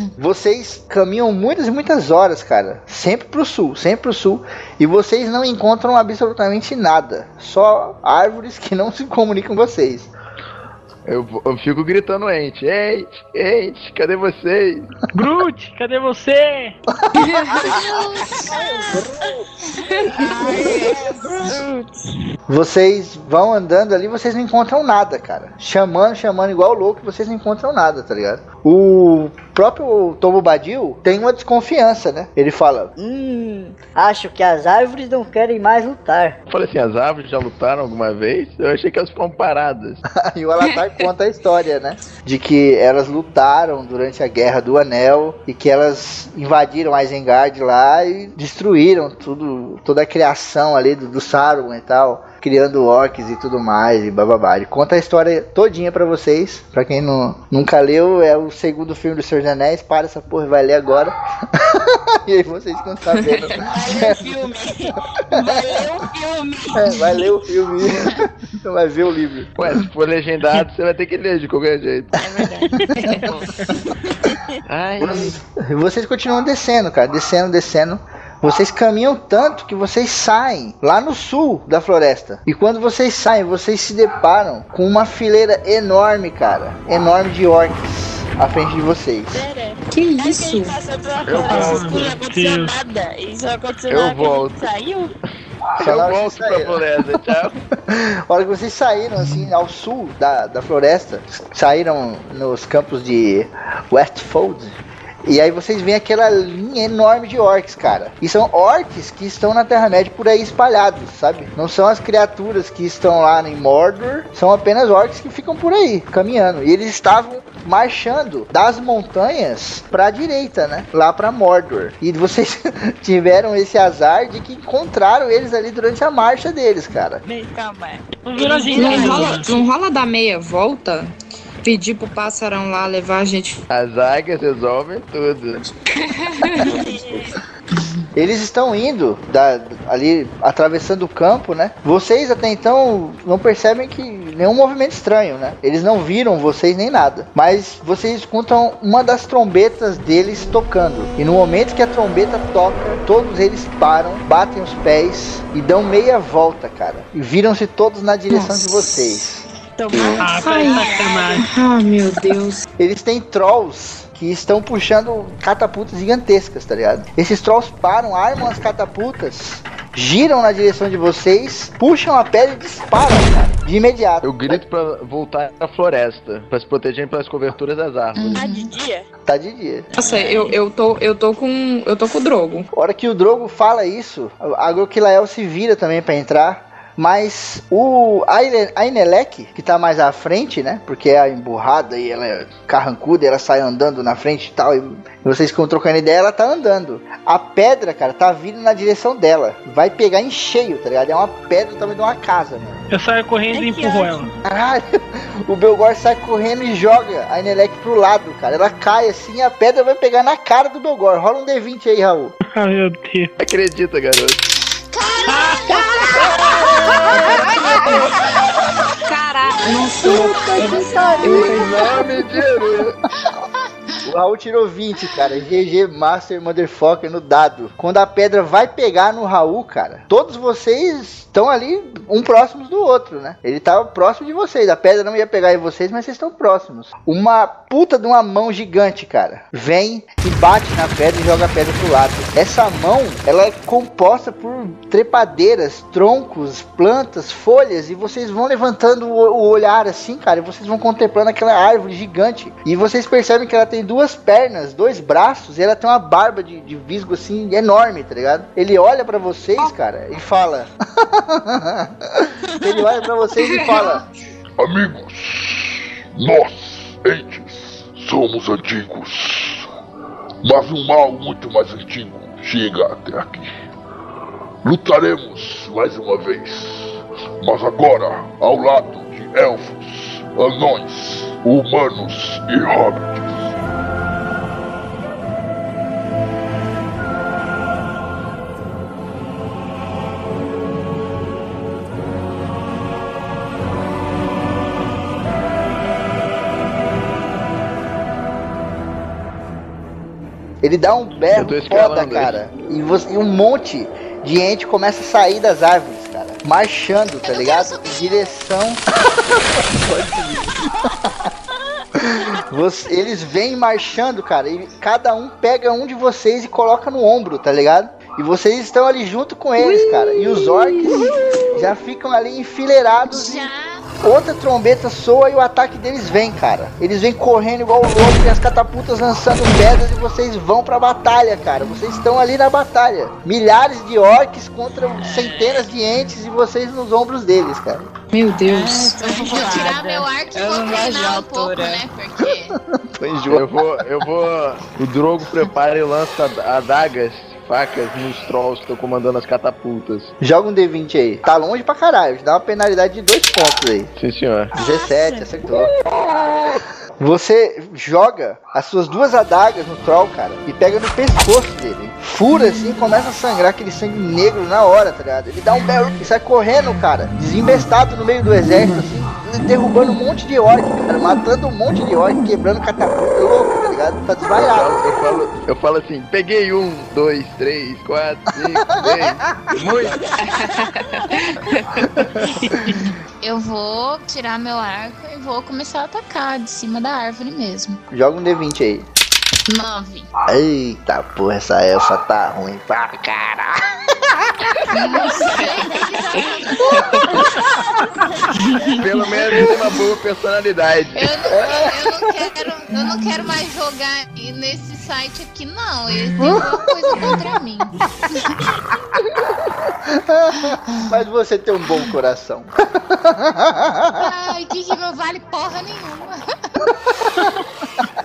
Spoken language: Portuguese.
Vocês caminham muitas e muitas horas, cara. Sempre pro sul, sempre pro sul. E vocês não encontram absolutamente nada. Só árvores que não se comunicam com vocês. Eu, eu fico gritando ente, ente, ente, cadê vocês? Groot, cadê você? Vocês vão andando ali, vocês não encontram nada, cara. Chamando, chamando igual louco, vocês não encontram nada, tá ligado? O próprio Tomo Badil tem uma desconfiança, né? Ele fala: Hum, acho que as árvores não querem mais lutar. Eu falei assim, as árvores já lutaram alguma vez? Eu achei que elas foram paradas. e o Alatar conta a história, né? De que elas lutaram durante a Guerra do Anel e que elas invadiram Isengard lá e destruíram tudo, toda a criação ali do, do Saruman e tal. Criando orcs e tudo mais, e bababá. Ele conta a história todinha pra vocês. Pra quem não, nunca leu, é o segundo filme do Senhor dos Anéis. Para essa porra e vai ler agora. e aí vocês ficam sabendo. Vai ler o filme. Vai ler o filme. É, vai ler o filme. então vai ver o livro. Ué, se for legendado, você vai ter que ler de qualquer jeito. Ai, E Vocês continuam descendo, cara. Descendo, descendo. Vocês caminham tanto que vocês saem lá no sul da floresta. E quando vocês saem, vocês se deparam com uma fileira enorme, cara. Enorme de orcs à frente de vocês. Que isso? Eu Não volto. aconteceu nada. Isso aconteceu Eu na hora que a gente volto. saiu. Eu volto pra floresta, tchau. A hora que vocês saíram assim ao sul da, da floresta, saíram nos campos de Westfold. E aí vocês veem aquela linha enorme de orcs, cara. E são orcs que estão na Terra-média por aí espalhados, sabe? Não são as criaturas que estão lá em Mordor, são apenas orcs que ficam por aí, caminhando. E eles estavam marchando das montanhas pra direita, né? Lá pra Mordor. E vocês tiveram esse azar de que encontraram eles ali durante a marcha deles, cara. Vem, calma. Não rola, não rola dar meia volta? Pedir pro pássarão lá levar a gente. As águias resolvem tudo. Eles estão indo da- ali atravessando o campo, né? Vocês até então não percebem que nenhum movimento estranho, né? Eles não viram vocês nem nada, mas vocês escutam uma das trombetas deles tocando. E no momento que a trombeta toca, todos eles param, batem os pés e dão meia volta, cara. E viram-se todos na direção de Nossa. Ah, sacanagem. Ah, meu Deus. Eles têm trolls que estão puxando catapultas gigantescas, tá ligado? Esses trolls param, armam as catapultas, giram na direção de vocês, puxam a pedra e disparam, cara, de imediato. Eu grito pra voltar pra floresta, pra se protegerem pelas coberturas das árvores. Tá de dia? Tá de dia. Nossa, eu, eu, tô, eu tô com. Eu tô com o Drogo. A hora que o Drogo fala isso, a Groquilael se vira também pra entrar. Mas o Aile- Ainelec, que tá mais à frente, né? Porque é a emburrada e ela é carrancuda, e ela sai andando na frente e tal. E vocês ficam trocando ideia, ela tá andando. A pedra, cara, tá vindo na direção dela. Vai pegar em cheio, tá ligado? É uma pedra do tamanho de uma casa, mano. Eu saio correndo e É que empurro ela. Caralho, o Belgor sai correndo e joga a Ainelec pro lado, cara. Ela cai assim e a pedra vai pegar na cara do Belgor. Rola um D20 aí, Raul. Ah, meu Deus. Acredita, garoto. Caraca, eu, Não, mentira. O Raul tirou 20, cara. GG Master Motherfucker no dado. Quando a pedra vai pegar no Raul, cara, todos vocês estão ali um próximos do outro, né? Ele tava próximo de vocês. A pedra não ia pegar em vocês, mas vocês estão próximos. Uma puta de uma mão gigante, cara, vem e bate na pedra e joga a pedra pro lado. Essa mão, ela é composta por trepadeiras, troncos, plantas, folhas e vocês vão levantando o olhar assim, cara, e vocês vão contemplando aquela árvore gigante. E vocês percebem que ela tem duas pernas, dois braços, e ela tem uma barba de, de visgo assim enorme, tá ligado? Ele olha pra vocês, cara, e fala. Ele olha pra vocês e fala: Amigos, nós, entes, somos antigos. Mas um mal muito mais antigo chega até aqui. Lutaremos mais uma vez, mas agora ao lado de elfos, anões humanos e hobbits. Ele dá um berro foda, cara. E, você- e um monte de gente começa a sair das árvores, cara. Marchando, tá ligado? Em direção. Você- eles vêm marchando, cara, e cada um pega um de vocês e coloca no ombro, tá ligado? E vocês estão ali junto com eles, cara. E os orcs já ficam ali enfileirados. e outra trombeta soa e o ataque deles vem, cara. Eles vêm correndo igual louco, tem as catapultas lançando pedras e vocês vão pra batalha, cara. Vocês estão ali na batalha. Milhares de orcs contra centenas de entes e vocês nos ombros deles, cara. Meu Deus. Eu vou tirar meu arco e Eu vou treinar um pouco, altura. né? Porque. Eu vou, eu vou. O Drogo prepara e lança adagas, facas nos trolls que estão comandando as catapultas. Joga um D20 aí. Tá longe pra caralho. Dá uma penalidade de dois pontos aí. Sim, senhor. 17, acertou. Você joga as suas duas adagas no troll, cara, e pega no pescoço dele. Fura assim, começa a sangrar aquele sangue negro na hora, tá ligado? Ele dá um berro e sai correndo, cara, desembestado no meio do exército, assim, derrubando um monte de orc, cara, matando um monte de orc, quebrando catapulta, tá ligado? Tá Eu desvaiado. falo, eu falo, eu falo assim, peguei um, dois, três, quatro, cinco, seis. Muito. eu vou tirar meu arco e vou começar a atacar de cima da árvore mesmo. Joga um D20 aí. Nove. Eita porra, essa elfa tá ruim pra caralho. Não sei. Pelo menos tem uma boa personalidade. Eu não, eu não quero, eu não quero mais jogar nesse site aqui, não. Ele tem alguma coisa contra mim. Mas você tem um bom coração. Ai, que, que não vale porra nenhuma.